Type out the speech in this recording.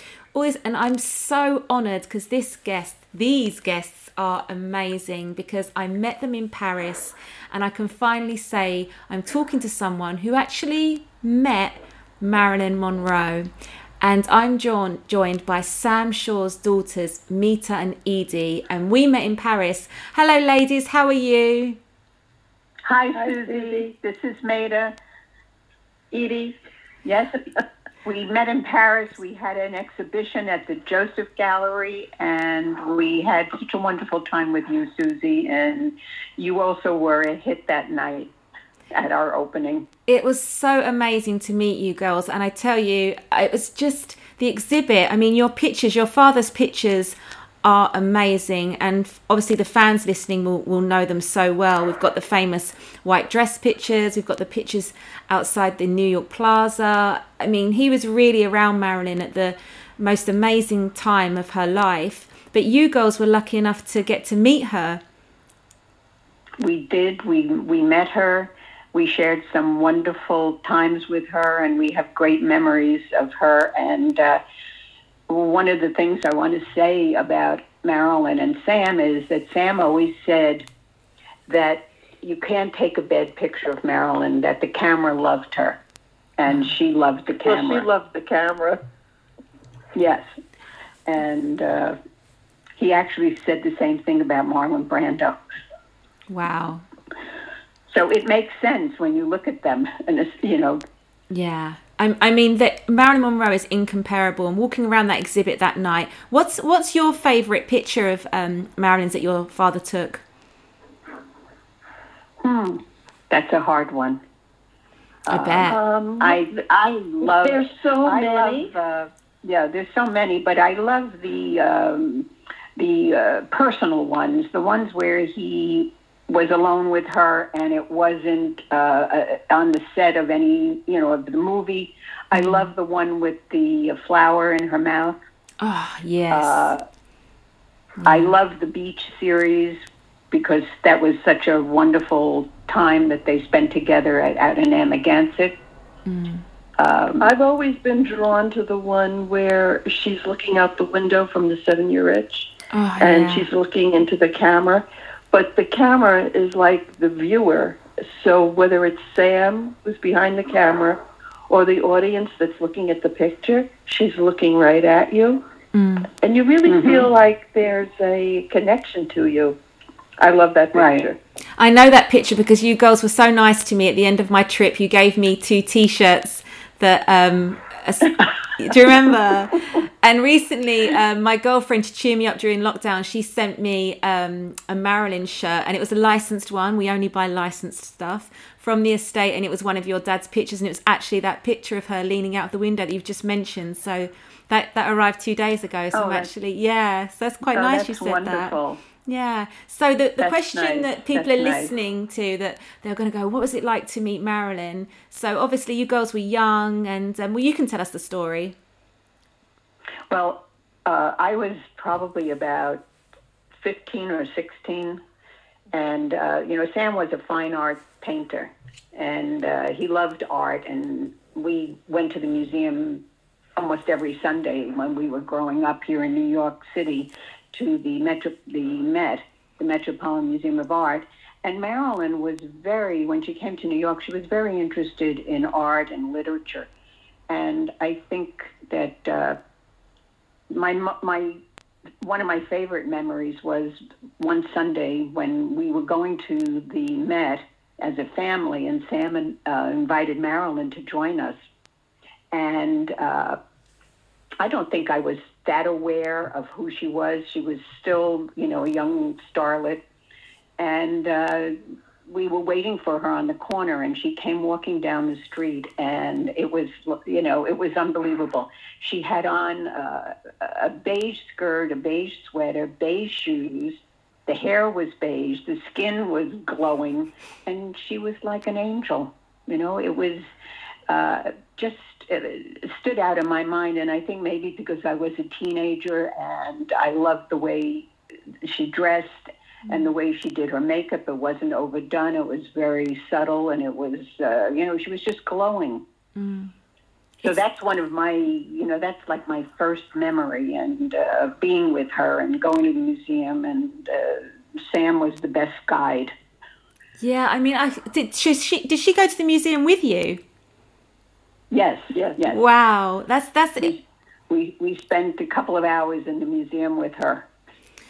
always. And I'm so honored because this guest, these guests are amazing because I met them in Paris and I can finally say I'm talking to someone who actually met Marilyn Monroe. And I'm jo- joined by Sam Shaw's daughters, Meta and Edie, and we met in Paris. Hello, ladies, how are you? Hi. Susie. This is Meta. Edie. Yes. We met in Paris. We had an exhibition at the Joseph Gallery, and we had such a wonderful time with you, Susie. And you also were a hit that night at our opening. It was so amazing to meet you girls, and I tell you, it was just the exhibit. I mean, your pictures, your father's pictures are amazing. And obviously the fans listening will, will know them so well. We've got the famous white dress pictures. We've got the pictures outside the new york plaza. I mean he was really around marilyn at the most amazing time of her life. But you girls were lucky enough to get to meet her. We did. We we met her. We shared some wonderful times with her and we have great memories of her. And uh, one of the things I want to say about Marilyn and Sam is that Sam always said that you can't take a bad picture of Marilyn, that the camera loved her and she loved the camera. Well, she loved the camera. Yes. And uh, he actually said the same thing about Marlon Brando. Wow. So it makes sense when you look at them, and you know. Yeah, I, I mean that Marilyn Monroe is incomparable. And walking around that exhibit that night, what's what's your favourite picture of um, Marilyn's that your father took? Hmm, that's a hard one. I bet. Um, I I love. There's so I many. Love, uh, yeah, there's so many, but I love the um, the uh, personal ones, the ones where he was alone with her and it wasn't uh, uh, on the set of any, you know, of the movie. I mm. love the one with the flower in her mouth. Oh, yes. Uh, yeah. I love the beach series because that was such a wonderful time that they spent together at, at an Amagansett. Mm. Um, I've always been drawn to the one where she's looking out the window from the seven year itch oh, and yeah. she's looking into the camera but the camera is like the viewer. So whether it's Sam who's behind the camera or the audience that's looking at the picture, she's looking right at you. Mm. And you really mm-hmm. feel like there's a connection to you. I love that picture. Right. I know that picture because you girls were so nice to me at the end of my trip. You gave me two T-shirts that um, do you remember? and recently, um, my girlfriend to cheer me up during lockdown, she sent me um, a Marilyn shirt, and it was a licensed one. We only buy licensed stuff from the estate, and it was one of your dad's pictures, and it was actually that picture of her leaning out of the window that you've just mentioned. So that that arrived two days ago. So oh, actually, yeah, so that's quite oh, nice. That's you said wonderful. that. Yeah. So the, the That's question nice. that people That's are nice. listening to that they're going to go, what was it like to meet Marilyn? So obviously you girls were young, and um, well, you can tell us the story. Well, uh, I was probably about fifteen or sixteen, and uh, you know Sam was a fine art painter, and uh, he loved art, and we went to the museum almost every Sunday when we were growing up here in New York City to the Metro, the Met, the Metropolitan Museum of Art. And Marilyn was very, when she came to New York, she was very interested in art and literature. And I think that uh, my my one of my favorite memories was one Sunday when we were going to the Met as a family, and Sam uh, invited Marilyn to join us. And uh, I don't think I was that aware of who she was. She was still, you know, a young starlet. And uh, we were waiting for her on the corner, and she came walking down the street, and it was, you know, it was unbelievable. She had on uh, a beige skirt, a beige sweater, beige shoes, the hair was beige, the skin was glowing, and she was like an angel. You know, it was uh, just stood out in my mind, and I think maybe because I was a teenager and I loved the way she dressed and the way she did her makeup. It wasn't overdone. It was very subtle, and it was, uh, you know, she was just glowing. Mm. So that's one of my, you know, that's like my first memory, and uh, being with her and going to the museum, and uh, Sam was the best guide. Yeah, I mean, I did. She, she did she go to the museum with you? Yes, yes, yes. Wow, that's that's. We, we we spent a couple of hours in the museum with her